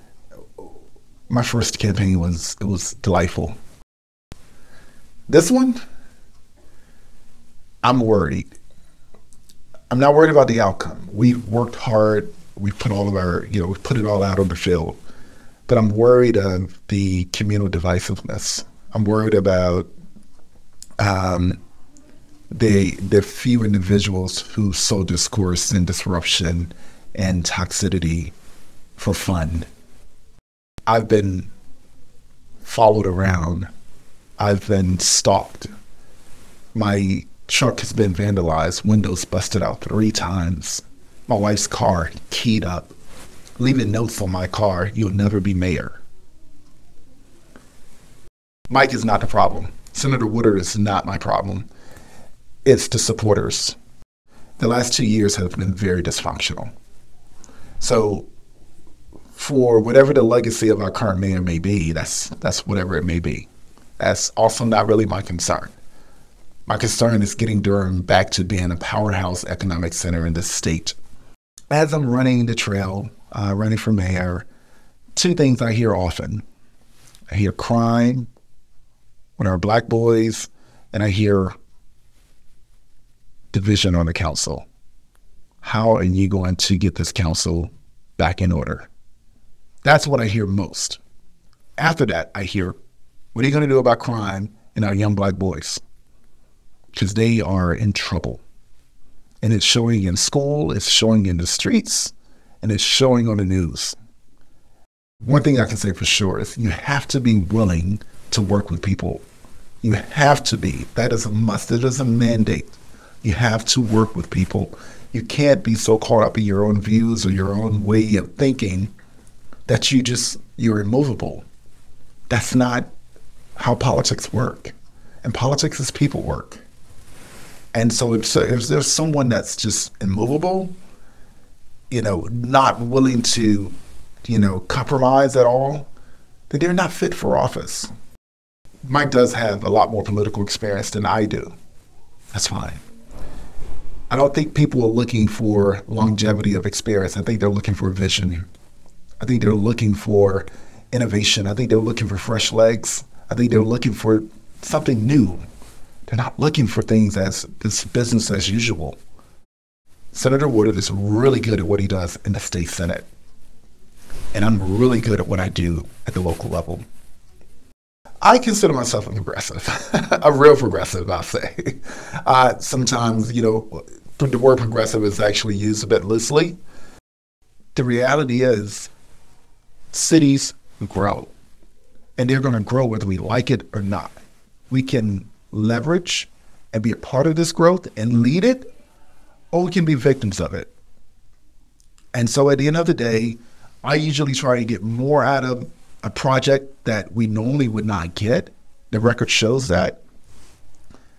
my first campaign was it was delightful. This one, I'm worried. I'm not worried about the outcome. We've worked hard. We've put all of our, you know, we've put it all out on the field. But I'm worried of the communal divisiveness. I'm worried about um, the the few individuals who sow discourse and disruption and toxicity for fun. I've been followed around. I've been stalked. My truck has been vandalized, windows busted out three times. My wife's car keyed up, leaving notes on my car, you'll never be mayor. Mike is not the problem. Senator Woodard is not my problem. It's the supporters. The last two years have been very dysfunctional. So, for whatever the legacy of our current mayor may be, that's that's whatever it may be. That's also not really my concern. My concern is getting Durham back to being a powerhouse economic center in the state. As I'm running the trail, uh, running for mayor, two things I hear often. I hear crime with our black boys, and I hear division on the council. How are you going to get this council back in order? That's what I hear most. After that, I hear, what are you going to do about crime and our young black boys? Because they are in trouble. And it's showing in school, it's showing in the streets, and it's showing on the news. One thing I can say for sure is you have to be willing to work with people. You have to be. That is a must. It is a mandate. You have to work with people. You can't be so caught up in your own views or your own way of thinking that you just you're immovable. That's not how politics work. And politics is people work. And so if, if there's someone that's just immovable, you know, not willing to, you know, compromise at all, then they're not fit for office. Mike does have a lot more political experience than I do. That's fine. I don't think people are looking for longevity of experience. I think they're looking for vision. I think they're looking for innovation. I think they're looking for fresh legs. I think they're looking for something new. They're not looking for things as this business as usual. Senator Woodard is really good at what he does in the state senate. And I'm really good at what I do at the local level. I consider myself a progressive, a real progressive, I'll say. Uh, sometimes, you know, the word progressive is actually used a bit loosely. The reality is, cities grow, and they're going to grow whether we like it or not. We can leverage and be a part of this growth and lead it, or we can be victims of it. And so at the end of the day, I usually try to get more out of a project that we normally would not get. The record shows that.